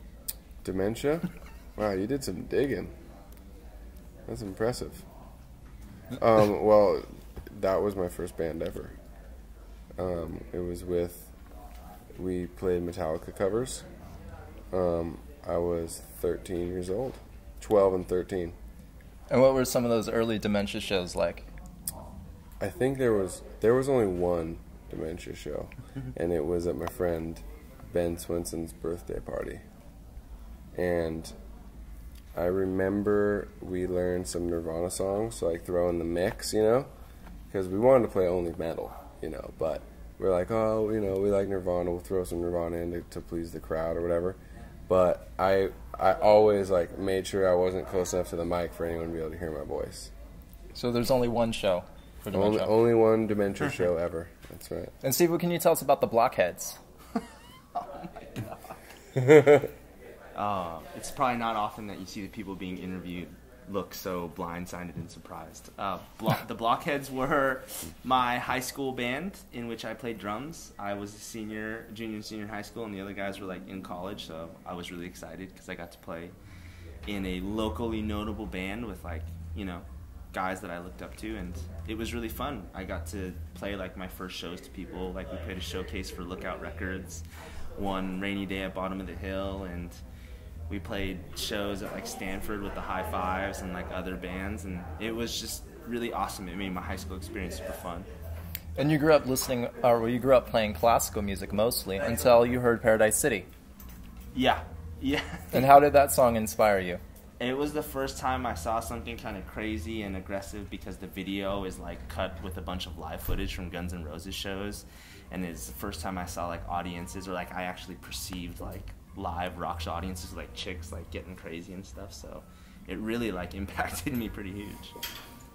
Dementia? Wow, you did some digging. That's impressive. Um, well, that was my first band ever. Um, it was with, we played Metallica covers. Um, I was 13 years old, 12 and 13. And what were some of those early Dementia shows like? I think there was there was only one dementia show, and it was at my friend Ben Swenson's birthday party. And I remember we learned some Nirvana songs, so like throw in the mix, you know, because we wanted to play only metal, you know, but we're like, oh, you know, we like Nirvana, we'll throw some Nirvana in to, to please the crowd or whatever. But I I always like made sure I wasn't close enough to the mic for anyone to be able to hear my voice. So there's only one show for Only, only one dementia show ever. That's right. And Steve, what can you tell us about the Blockheads? Uh, it's probably not often that you see the people being interviewed look so blindsided and surprised. Uh, Blo- the Blockheads were my high school band in which I played drums. I was a senior, junior, and senior in high school, and the other guys were like in college. So I was really excited because I got to play in a locally notable band with like you know guys that I looked up to, and it was really fun. I got to play like my first shows to people. Like we played a showcase for Lookout Records, one rainy day at Bottom of the Hill, and we played shows at like Stanford with the High Fives and like other bands, and it was just really awesome. It made my high school experience super fun. And you grew up listening, or well, you grew up playing classical music mostly until you heard Paradise City. Yeah, yeah. And how did that song inspire you? It was the first time I saw something kind of crazy and aggressive because the video is like cut with a bunch of live footage from Guns N' Roses shows, and it's the first time I saw like audiences or like I actually perceived like live rock show audiences like chicks like getting crazy and stuff. So it really like impacted me pretty huge.